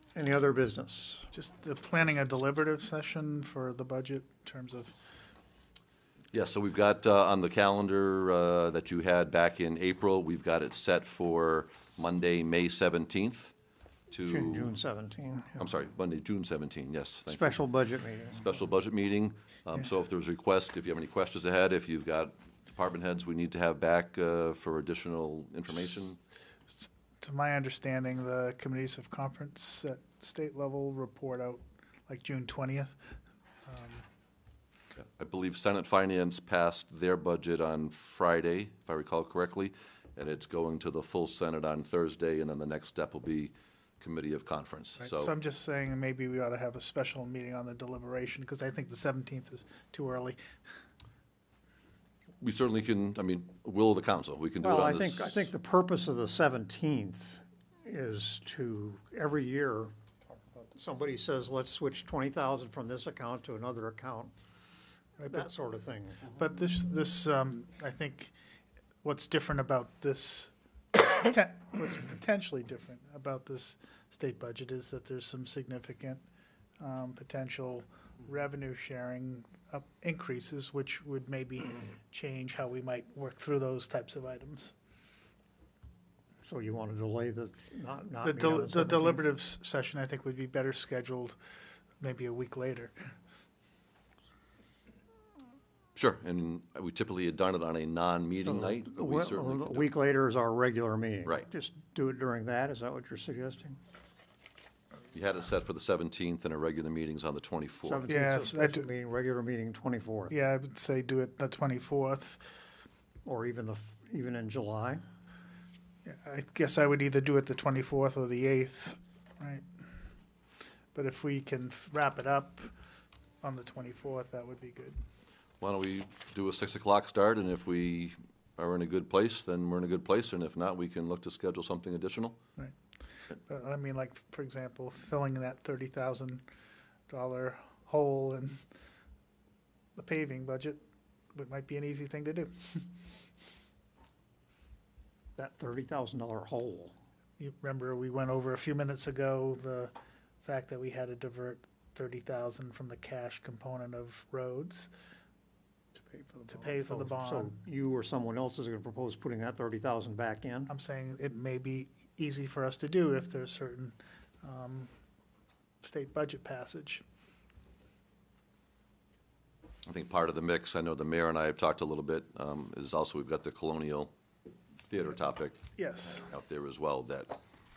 Any other business? Just the planning a deliberative session for the budget in terms of, Yes, so we've got uh, on the calendar uh, that you had back in April, we've got it set for Monday, May 17th to. June June 17. yeah. I'm sorry, Monday, June 17, yes, thank you. Special budget meeting. Special budget meeting. Um, So if there's requests, if you have any questions ahead, if you've got department heads we need to have back uh, for additional information, to my understanding, the committees of conference at state level report out like June twentieth. I believe Senate Finance passed their budget on Friday, if I recall correctly, and it's going to the full Senate on Thursday, and then the next step will be Committee of Conference. So So, I'm just saying maybe we ought to have a special meeting on the deliberation because I think the seventeenth is too early. we certainly can, I mean, will of the council, we can do it Well, I on think, I this. think the purpose of the 17th is to, every year, somebody says, let's switch 20,000 from this account to another account, that sort of thing. But this, this, um, I think what's different about this, te- what's potentially different about this state budget is that there's some significant, um, potential revenue sharing up increases, which would maybe change how we might work through those types of items. So you want to delay the, not, not The meet on del- the 17th? deliberative s- session, I think, would be better scheduled maybe a week later. Sure, and we typically had done it on a non-meeting night, but we Well, certainly A can do it. week later is our regular meeting. Right. Just do it during that, is that what you're suggesting? You had it set for the 17th, and our regular meeting's on the 24th. 17th, Yes, so I special do- meeting, regular meeting 24th, Yeah, I would say do it the 24th. or even the, f- even in July? I guess I would either do it the 24th or the 8th, right? But if we can f- wrap it up on the 24th, that would be good. Why don't we do a 6 o'clock start, and if we are in a good place, then we're in a good place, and if not, we can look to schedule something additional. But I mean, like, for example, filling that $30,000 hole in the paving budget, it might be an easy thing to do. That $30,000 hole. You remember, we went over a few minutes ago, the fact that we had to divert 30,000 from the cash component of roads to pay for the bond. So you or someone else is gonna propose putting that thirty thousand back in? I'm saying it may be easy for us to do if there's certain um, state budget passage. I think part of the mix, I know the mayor and I have talked a little bit, um, is also we've got the Colonial Theater topic Yes. out there as well that